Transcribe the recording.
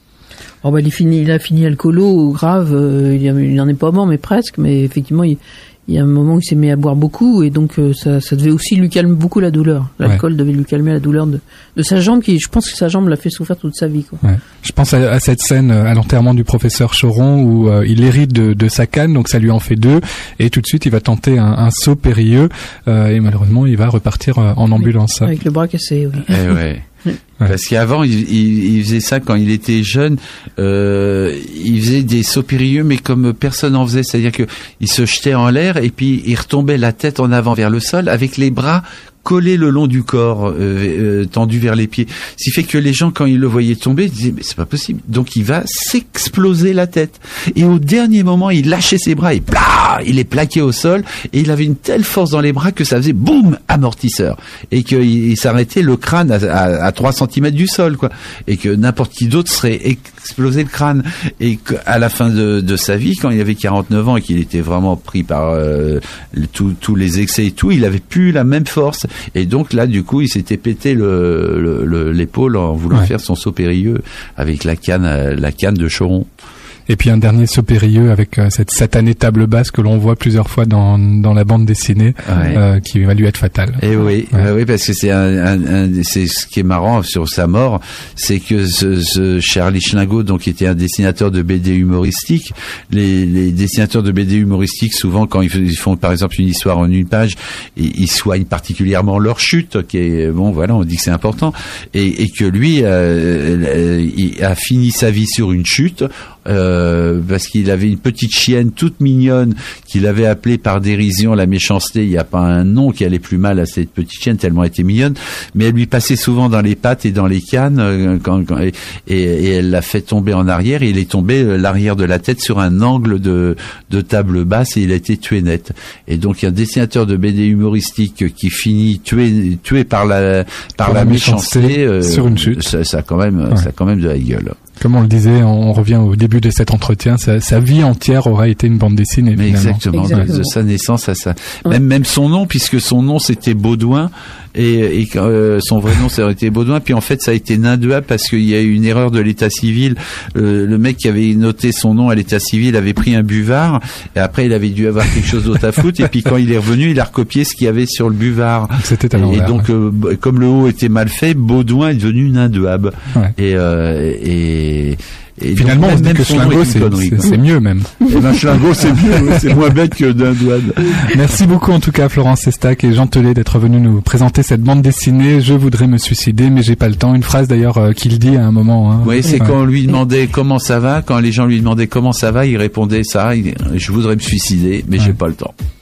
Oh bah il, est fini, il a fini alcoolo grave, euh, il, il en est pas mort mais presque, mais effectivement il, il y a un moment où il s'est mis à boire beaucoup et donc euh, ça, ça devait aussi lui calmer beaucoup la douleur. L'alcool devait lui calmer la douleur de, de sa jambe qui, je pense que sa jambe l'a fait souffrir toute sa vie. Quoi. Ouais. Je pense à, à cette scène euh, à l'enterrement du professeur Choron où euh, il hérite de, de sa canne, donc ça lui en fait deux, et tout de suite il va tenter un, un saut périlleux euh, et malheureusement il va repartir euh, en ambulance. Avec le bras cassé, oui. Eh ouais. Parce qu'avant, il, faisait ça quand il était jeune. Euh, il faisait des sauts périlleux, mais comme personne en faisait, c'est-à-dire que il se jetait en l'air et puis il retombait la tête en avant vers le sol avec les bras collé le long du corps, euh, euh, tendu vers les pieds. Ce qui fait que les gens, quand ils le voyaient tomber, disaient mais c'est pas possible. Donc il va s'exploser la tête. Et au dernier moment, il lâchait ses bras et blah, il est plaqué au sol. Et il avait une telle force dans les bras que ça faisait boum amortisseur. Et qu'il il s'arrêtait le crâne à, à, à 3 cm du sol, quoi. Et que n'importe qui d'autre serait explosé le crâne. Et qu'à la fin de, de, sa vie, quand il avait 49 ans et qu'il était vraiment pris par euh, tous les excès et tout, il avait plus la même force. Et donc là, du coup, il s'était pété l'épaule le, en voulant ouais. faire son saut périlleux avec la canne, la canne de Choron. Et puis un dernier saut périlleux avec euh, cette satanée table basse que l'on voit plusieurs fois dans, dans la bande dessinée, ouais. euh, qui va lui être fatale. Et oui, ouais. oui, parce que c'est un, un, un c'est ce qui est marrant sur sa mort, c'est que ce, ce Charlie Schlingo, donc qui était un dessinateur de BD humoristique, les, les dessinateurs de BD humoristique, souvent quand ils font par exemple une histoire en une page, ils, ils soignent particulièrement leur chute, qui est bon, voilà, on dit que c'est important, et, et que lui euh, il a fini sa vie sur une chute. Euh, parce qu'il avait une petite chienne toute mignonne qu'il avait appelée par dérision la méchanceté. Il n'y a pas un nom qui allait plus mal à cette petite chienne tellement elle était mignonne, mais elle lui passait souvent dans les pattes et dans les cannes euh, quand, quand, et, et, elle l'a fait tomber en arrière. Et il est tombé euh, l'arrière de la tête sur un angle de, de table basse et il a été tué net. Et donc il y a un dessinateur de BD humoristique qui finit tué tué par la par, par la, la méchanceté, méchanceté sur une chute. Ça, ça a quand même ouais. ça a quand même de la gueule. Comme on le disait, on revient au début de cet entretien, sa, sa vie entière aura été une bande dessinée. Mais exactement, exactement. De, sa naissance à sa... Ouais. Même, même son nom, puisque son nom c'était Baudouin, et, et euh, son vrai nom ça aurait été Baudouin, puis en fait ça a été Nindua parce qu'il y a eu une erreur de l'état civil. Euh, le mec qui avait noté son nom à l'état civil avait pris un buvard, et après il avait dû avoir quelque chose d'autre à foutre, et puis quand il est revenu, il a recopié ce qu'il y avait sur le buvard. C'était Et, et donc, euh, comme le haut était mal fait, Baudouin est devenu Nindouab. Ouais. Et, euh, et et Finalement, donc, on se dit que Schlingo, c'est mieux même. Et ben, Schlingo, c'est mieux, c'est moins bête que d'un douane. Merci beaucoup en tout cas, Florence Sestac et Jean Telet d'être venus nous présenter cette bande dessinée. Je voudrais me suicider, mais j'ai pas le temps. Une phrase d'ailleurs euh, qu'il dit à un moment. Hein. Oui, c'est ouais. quand on lui demandait comment ça va, quand les gens lui demandaient comment ça va, il répondait ça. Il, je voudrais me suicider, mais ouais. j'ai pas le temps.